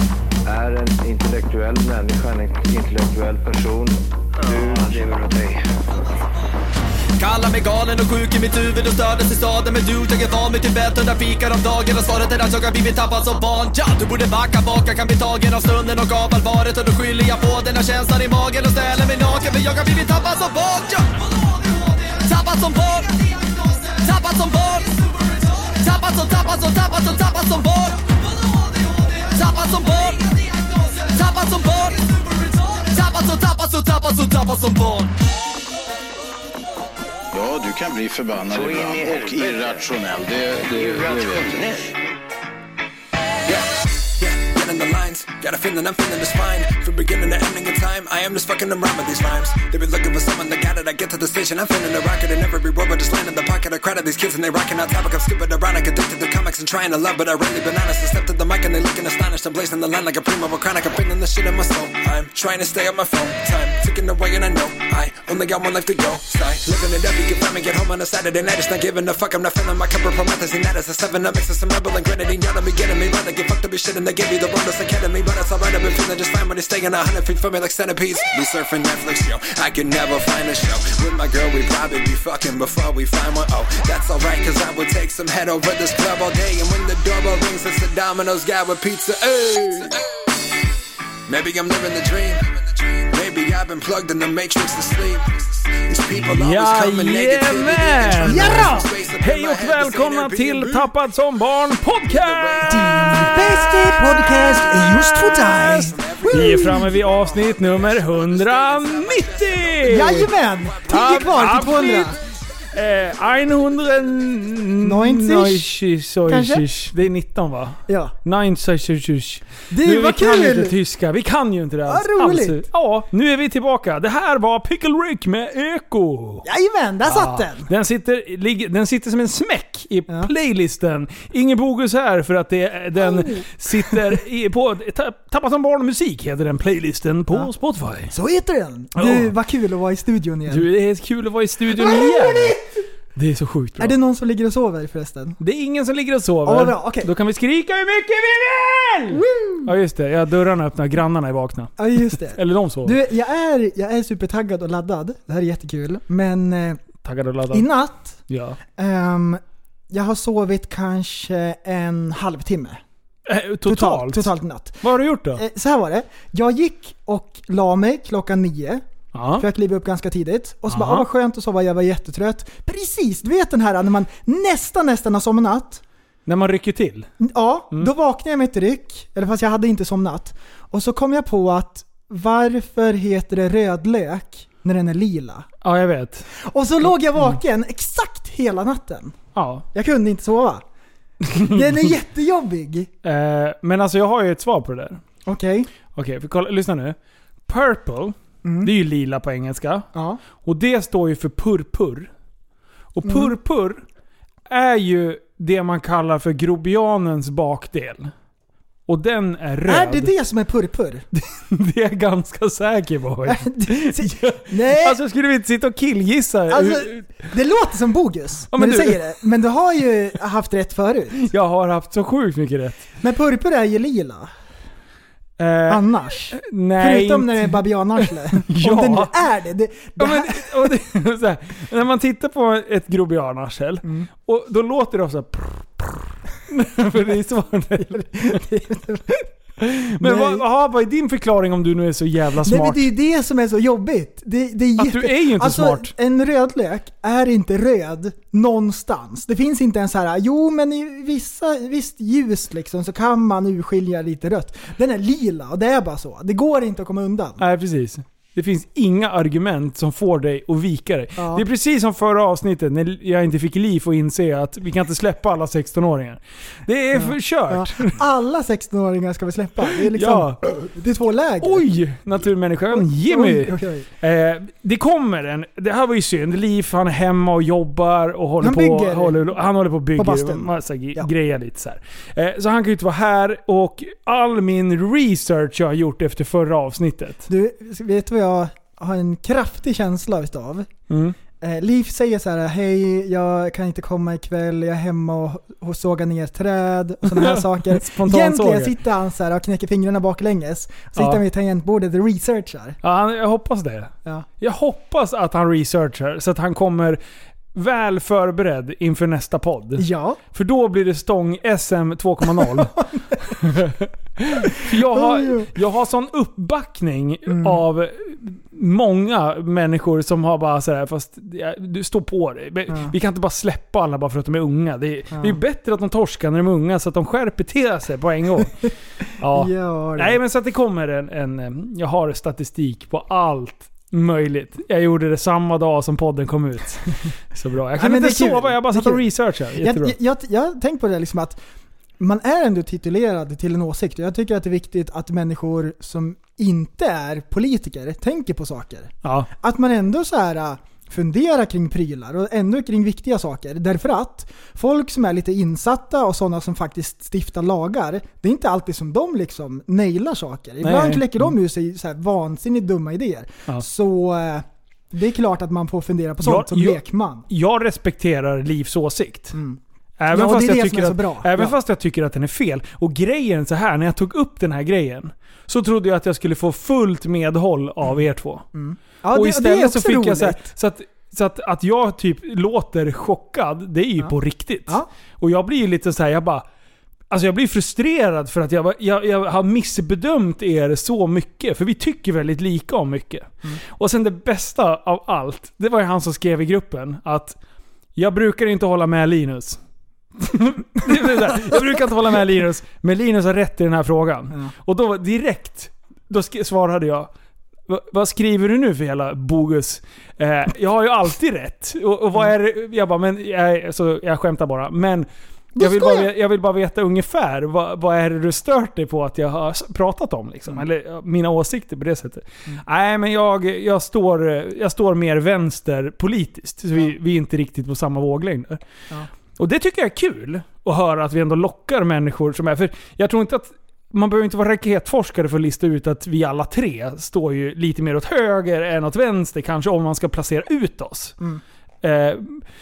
är en intellektuell människa, en intellektuell person. Du lever av dig. Kallar mig galen och sjuk i mitt huvud och stördes i staden Men du, jag är van vid Tibet och där fikar om dagen Och svaret är att jag har blivit tappad som barn ja, Du borde backa bak, jag kan bli tagen av stunden och av allvaret Och då skyller jag på den här känslan i magen och ställer mig naken För jag har blivit tappad som barn ja. Tappad som barn Tappad som barn Tappad som, tappad som, tappad som, tappad som barn Tappad som barn Tappad som barn Tappad som, tappad som, tappad som, tappad som barn Ja, du kan bli förbannad Så in i ibland och helvete. irrationell. Det, det, det vet jag. Yeah, yeah, get in the lines. Got a feeling I'm feeling this fine. From beginning to ending in time, I am just fucking around with these rhymes. They be looking for someone that got it. I get to the station, I'm feeling the rocket. And every word but just land in the pocket. I crowd of these kids and they rocking on topic. I'm skipping ironic, addicted to comics and trying to love. But I really been honest. I stepped to the mic and they looking astonished. I'm blazing the line like a primo or chronic. I'm feeling the shit in my soul. I'm trying to stay on my phone. Time ticking away and I know I only got one life to go. Sigh, living it up. You can find me get home on a Saturday night. It's not giving a fuck. I'm not feeling my cup of promethazine. That is a seven. I'm mixing some rebel and grenadine. Y'all don't be getting me right. I get fucked up and shit and they give you the wildest academy. But it's alright. I've been feeling just fine when they staying a hundred feet from me like centipedes. Be surfing Netflix, yo. I could never find a show. With my girl, we probably be fucking before we find one. Oh, that's alright. Cause I would take some head over this club all day. And when the doorbell rings, it's the Domino's guy with pizza. Ayy. Maybe I'm living the dream. Maybe I've been plugged in the matrix to sleep. These people always come and negativity and try Jajamän! to raise Jadå! the space up in Hej my och head. This välkomna ain't till Airbnb. Tappad som barn podcast! Bästa podcast just för dig! Vi är framme vid avsnitt nummer 190! Jajamän! 10 kvar till 200. Eh, 190. Kanske? Det är 19 va? Ja. 90. Du, Nu, vi vad kan ju inte kul! tyska, vi kan ju inte det alls. Vad roligt. Alltså, ja, nu är vi tillbaka. Det här var Pickle Rick med Eko. Jajamän, där Ah. satt den! Den sitter, ligger- den sitter som en smäck i playlisten. Ingen Bogus här för att det, den sitter i, på ta- Tappa som barn musik heter den playlisten på Spotify. Så heter den. Du, Ja. vad kul att vara i studion igen. Du, det är kul att vara i studion igen. Det är så sjukt bra. Är det någon som ligger och sover förresten? Det är ingen som ligger och Ja, sover. vad bra, okej. Då kan vi skrika hur mycket vi vill! Ja just det, ja, dörrarna är öppna, grannarna är vakna. Ja, just det. Eller de sover. Du, jag är, jag är supertaggad och laddad. Det här är jättekul. Men eh, Taggade och laddade. i natt, ja. ehm, jag har sovit kanske en halvtimme. Eh, totalt. Totalt i natt. Vad har du gjort då? Eh, så här var det. Jag gick och la mig klockan nio. Ja. För jag klev upp ganska tidigt. Och så bara, Aha. ah, vad skönt och sova, jag var jättetrött. Precis, du vet den här när man nästan, nästan har somnat. När man rycker till. Ja, Mm. då vaknade jag med ett ryck. Eller fast jag hade inte somnat. Och så kom jag på att varför heter det rödlök när den är lila? Ja, jag vet. Och så låg jag vaken exakt hela natten. Ja. Jag kunde inte sova. Den är jättejobbig. Eh, men alltså jag har ju ett svar på det där. Okej. Okej, för kolla, lyssna nu. Purple, Mm. det är ju lila på engelska. Ja. Och det står ju för purpur. Och Mm. purpur är ju det man kallar för grobianens bakdel. Och den är röd. Är det det som är purpur? Det är jag ganska säker Äh. på. Nej, alltså skulle vi inte sitta och killgissa? Alltså, Hur- det låter som bogus Ja, men när du du- säger det. Men du har ju haft rätt förut. jag har haft så sjukt mycket rätt. Men purpur är ju lila Eh, annars. nej, Förutom när inte- det är babianarsle. Ja. Om det nu är det. det, det Ja, här, men, och det, så här, när man tittar på ett grobianarsel, Mm. och då låter det ofta prr, prr, För det är så Men vad, aha, vad är din förklaring om du nu är så jävla Nej, men smart? det är ju det som är så jobbigt. Det, det är Att jätte- du är ju inte alltså, smart. En rödlök är inte röd någonstans. Det finns inte ens så här, jo men i vissa, visst ljus liksom så kan man urskilja lite rött. Den är lila och det är bara så. Det går inte att komma undan. Nej, precis. Det finns inga argument som får dig att vika dig. Ja. Det är precis som förra avsnittet när jag inte fick liv och inse att vi kan inte släppa alla 16-åringar. Det är för Ja, kört. alla 16-åringar ska vi släppa. Det är, liksom, Ja. det är två läger. Oj! Naturmänniskan Jimmy! Oj, oj, oj. Eh, det kommer en. Det här var ju synd. Liv han är hemma och jobbar och håller Han på bygger. håller, Han håller på och bygger På bastun. massa ge- Ja. grejer lite så här. Eh, så han kan ju inte vara här och all min research jag har gjort efter förra avsnittet. Du, vet du vad jag har en kraftig känsla utav? Mm. Eh, Liv säger så här, hej, jag kan inte komma ikväll, jag är hemma och, och sågar ner träd och sådana här saker. Spontansågar. Egentligen sitter han så här och knäcker fingrarna baklänges, sitter Ja. han vid tangentbordet och researchar. Ja, han- jag hoppas det. Ja. Jag hoppas att han researchar så att han kommer väl förberedd inför nästa podd. Ja, För då blir det stång SM 2.0. För jag, har, jag har sån uppbackning Mm. av många människor som har bara sådär, fast ja, du står på dig. Men Ja. Vi kan inte bara släppa alla bara för att de är unga. Det är, det är bättre att de torskar när de är unga så att de skärper till sig på en gång. Ja. ja. Nej men så att det kommer en, en... em, Jag har statistik på allt möjligt. Jag gjorde det samma dag som podden kom ut. Så bra. Jag kunde men inte det är kul. sova, jag bara Det är satt och kul. researchade. Jag, Jättebra. jag, jag, jag har tänkt på det liksom att man är ändå titulerad till en åsikt och jag tycker att det är viktigt att människor som inte är politiker tänker på saker. Ja. Att man ändå så här äh, funderar kring prylar och ändå kring viktiga saker. Därför att folk som är lite insatta och sådana som faktiskt stiftar lagar, det är inte alltid som de liksom nailar saker. Ibland Nej. Mm. kläcker de ur sig så här vansinnigt dumma idéer. Ja. Så äh, det är klart att man får fundera på sånt Ja, som ja. lekman. Jag respekterar Livs åsikt. Mm. Även, Ja, och det fast, är det jag som tycker är så att, bra. även Ja. fast jag tycker att den är fel. Och grejen så här när jag tog upp den här grejen. Så trodde jag att jag skulle få fullt medhåll av er två. Mm. Ja, och det, istället och det är också så fick roligt. jag så, här, så att så att, att jag typ låter chockad, det är ju Ja. på riktigt. Ja. Och jag blir ju lite så här, jag bara... Alltså jag blir frustrerad för att jag, var- jag, jag har missbedömt er så mycket. För vi tycker väldigt lika om mycket. Och sen det bästa av allt, det var ju han som skrev i gruppen att jag brukar inte hålla med Linus. Det är så här, jag brukar inte hålla med Linus, men Linus har rätt i den här frågan. Ja. Och då direkt, då sk- svarade jag "Va- vad skriver du nu för jävla bogus? Eh, jag har ju alltid rätt. Och, och vad är det? Jag bara, men jag, så jag skämtar bara. Men jag vill, bara, ve- jag vill bara veta ungefär vad, vad är det du stört dig på att jag har s- pratat om? Liksom? Eller ja, mina åsikter på det sättet. Nej, men jag, jag, står, eh, jag står mer vänster politiskt. Så vi, vi är inte riktigt på samma våglängd. där. Ja. Och det tycker jag är kul. Att höra att vi ändå lockar människor som är... För jag tror inte att... Man behöver inte vara raketforskare för att lista ut att vi alla tre står ju lite mer åt höger än åt vänster kanske om man ska placera ut oss. Mm. Eh,